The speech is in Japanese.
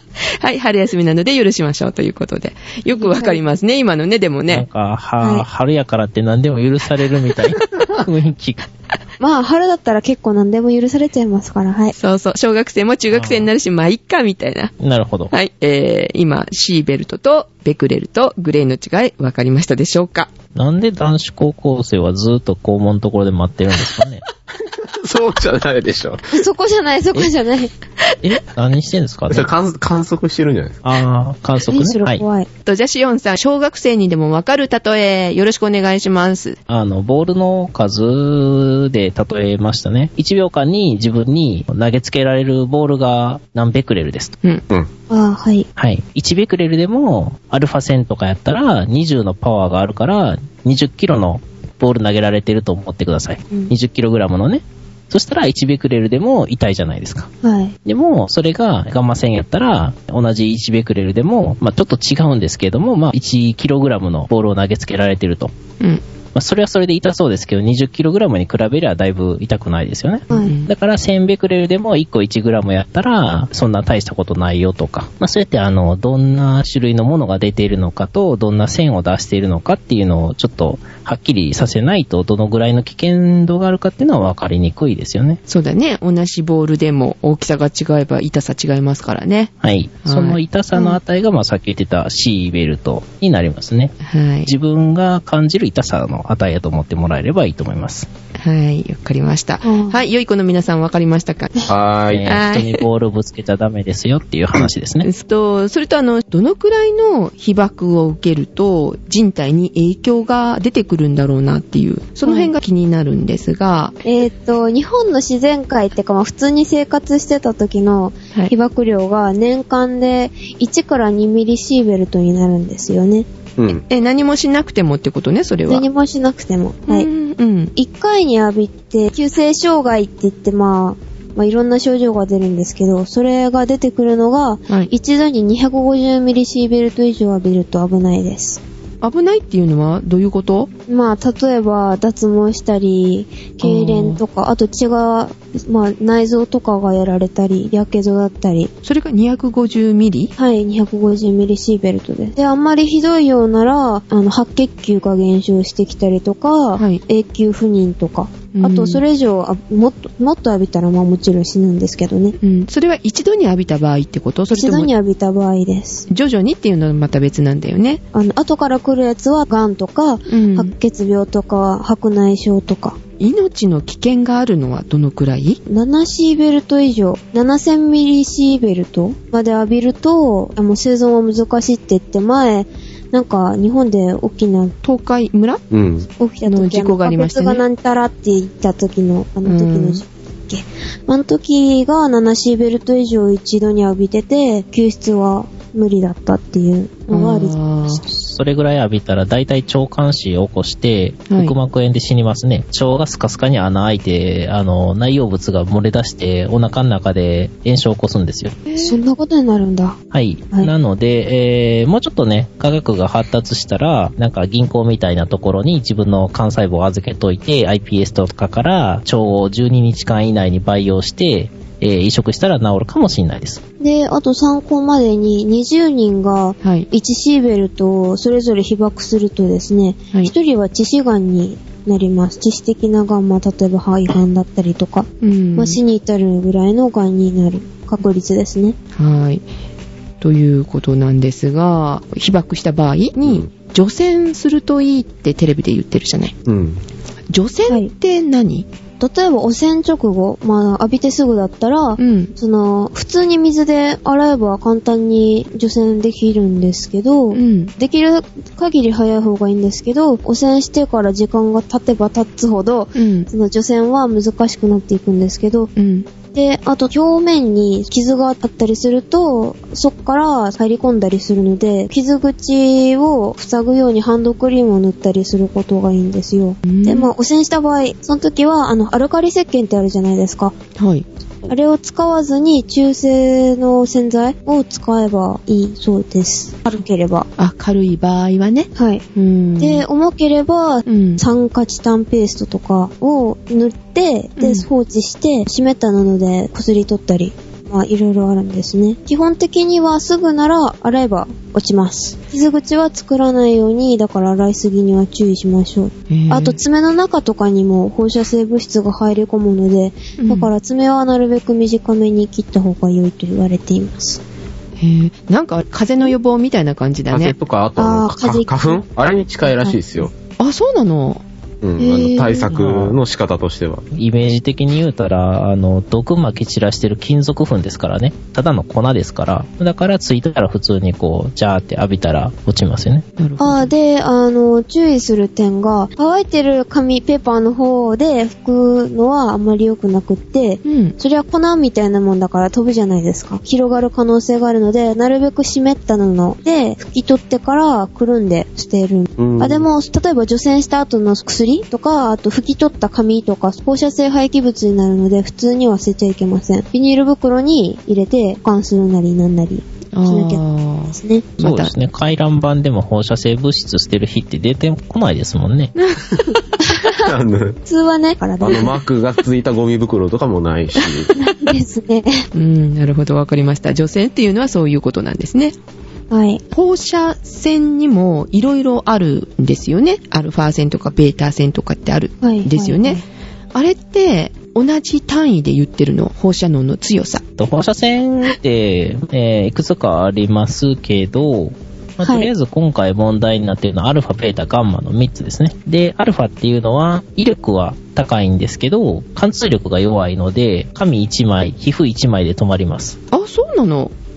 はい。春休みなので許しましょう。ということで。よくわかりますね。今のね、でもなんね。か、はいは、春やからって何でも許されるみたいな雰囲気。 まあ、春だったら結構何でも許されちゃいますから、はい。そうそう。小学生も中学生になるし、まあ、いっか、みたいな。なるほど。はい。えー、今、シーベルトとベクレルとグレーの違い、わかりましたでしょうかなんで男子高校生はずーっと校門のところで待ってるんですかね そうじゃないでしょ。そこじゃない、そこじゃない。え何してんですかねそれ観観測してるんじゃないですか。あー、観測何しろね。はい。怖い。と、じゃあシオンさん、小学生にでもわかる例え、よろしくお願いします。あの、ボールの数で例えましたね。1秒間に自分に投げつけられるボールが何ベクレルですと。うん。うん。ああ、はい。はい。1ベクレルでも、アルファ線とかやったら、20のパワーがあるから、20キロのボール投げられてると思ってください。うん20キログラムのね。そしたら1ベクレルでも痛いじゃないですか。はい。でも、それがガンマ線やったら、同じ1ベクレルでも、まあちょっと違うんですけれども、まあ1キログラムのボールを投げつけられてると。うん。まあ、それはそれで痛そうですけど、20kg に比べりゃだいぶ痛くないですよね。はい。だから1000ベクレルでも1個 1g やったら、そんな大したことないよとか、まあ、そうやってあの、どんな種類のものが出ているのかと、どんな線を出しているのかっていうのをちょっとはっきりさせないと、どのぐらいの危険度があるかっていうのは分かりにくいですよね。そうだね。同じボールでも大きさが違えば痛さ違いますからね。はい。その痛さの値が、まあ、さっき言ってた C ベルトになりますね。はい。自分が感じる痛さの値やと思ってもらえればいいと思います。はい。わかりました。うんはい。良い子の皆さんわかりましたかはーい。えー人にボールをぶつけちゃダメですよっていう話ですえね。っと、それとあの、どのくらいの被爆を受けると人体に影響が出てくるんだろうなっていう、その辺が気になるんですが、えーっと、日本の自然界ってか、まあ普通に生活してた時のはい被爆量が年間で1から2ミリシーベルトになるんですよね。うん。え、何もしなくてもってことね、それは。何もしなくても。はうい。ん、うん。 1回に浴びて、急性障害って言って、まあ、まあいろんな症状が出るんですけど、それが出てくるのが、はい。一度に250ミリシーベルト以上浴びると危ないです。危ないっていうのはどういうことまあ、例えば、脱毛したり、痙攣とか、あと血が、まあ、内臓とかがやられたり、やけどだったり。それが250ミリはい、250ミリシーベルトです。で、あんまりひどいようなら、あの、白血球が減少してきたりとか、はい永久不妊とかう、んあと、それ以上、あもっと、もっと浴びたら、まあ、もちろん死ぬんですけどね。うん。それは一度に浴びた場合ってことそれ一と度もに浴びた場合です。徐々にっていうのはまた別なんだよね。あの、後から来るやつは、癌とか、うん白血病とか、白内障とか、命の危険があるのはどのくらい7シーベルト以上、7000ミリシーベルトまで浴びると、あもう生存は難しいって言って前、なんか日本で大きな、東海村うん。起きた時の事故がありましたねのがなんたらって言った時の、あの時うのん事故っけ。あの時が7シーベルト以上一度に浴びてて、救出は無理だったっていうのがありあーそれぐらい浴びたら大体腸管死を起こして、はい腹膜炎で死にますね。腸がスカスカに穴開いて、あの、内容物が漏れ出して、お腹の中で炎症を起こすんですよ。そんなことになるんだ。はい。はいなので、えー、もうちょっとね、科学が発達したら、なんか銀行みたいなところに自分の幹細胞を預けといて、iPS とかから腸を12日間以内に培養して、ええー移植したら治るかもしれないです。で、あと参考までに20人がはい。 1シーベルトそれぞれ被爆するとですね、はい1人は致死癌になります。致死的な癌、まあ、例えば肺癌だったりとか、うんまあ、死に至るぐらいの癌になる確率ですね。はい。ということなんですが、被爆した場合に、除染するといいってテレビで言ってるじゃない。うん。除染って何、例えば汚染直後、まあ、浴びてすぐだったら、うん。その、普通に水で洗えば簡単に除染できるんですけど、うん。できる限り早い方がいいんですけど、汚染してから時間が経てば経つほど、うん。その除染は難しくなっていくんですけど、うん。で、あと表面に傷があったりすると、そこから入り込んだりするので、傷口を塞ぐようにハンドクリームを塗ったりすることがいいんですよ。で、まあ、汚染した場合、その時は、あの、アルカリ石鹸ってあるじゃないですか。はい。あれを使わずに中性の洗剤を使えばいいそうです。軽ければ。あ、軽い場合はね。はい。うん。で、、重ければ、うん。酸化チタンペーストとかを塗って、うでん、放置して、湿った布でこすり取ったり、まあ、いろいろあるんですね。基本的にはすぐなら洗えば落ちます。傷口は作らないように、だから洗いすぎには注意しましょう。えーあと、爪の中とかにも放射性物質が入り込むので、うんだから爪はなるべく短めに切った方が良いと言われています。えーなんか、風邪の予防みたいな感じだ風邪ね。とか、あとあのあー風か、邪花粉あれに近いらしいですよ。あ、そうなのうん。へーあの、対策の仕方とし ては。イメージ的に言うたら、あの、毒まき散らしてる金属粉ですからね。ただの粉ですから。だからついたら普通にこう、ジャーって浴びたら落ちますよね。なるほど。あーで、あの、注意する点が、乾いてる紙、ペーパーの方で拭くのはあんまり良くなくって、うん。そりゃ粉みたいなもんだから飛ぶじゃないですか。広がる可能性があるので、なるべく湿った布で拭き取ってからくるんで捨てる。うんあでも、例えば除染した後の薬とか、あと拭き取った紙とか、放射性廃棄物になるので、普通には捨てちゃいけません。ビニール袋に入れて保管するなりなんなりあなきゃーですね。またそうですね。回覧板でも放射性物質捨てる日って出てこないですもんね。あの、普通はね、からあのね。マークがついたゴミ袋とかもないし。ですね。うん、なるほど、わかりました。除染っていうのはそういうことなんですね。はい。放射線にもいろいろあるんですよね。アルファ線とかベータ線とかってあるはいんですよね。はいあれって同じ単位で言ってるの、放射能の強さ。と放射線って、えーいくつかありますけど、まあはいとりあえず今回問題になっているのはアルファ、ベータ、ガンマの3つですね。で、アルファっていうのは威力は高いんですけど、貫通力が弱いので、紙1枚、皮膚1枚で止まります。あ、そうなの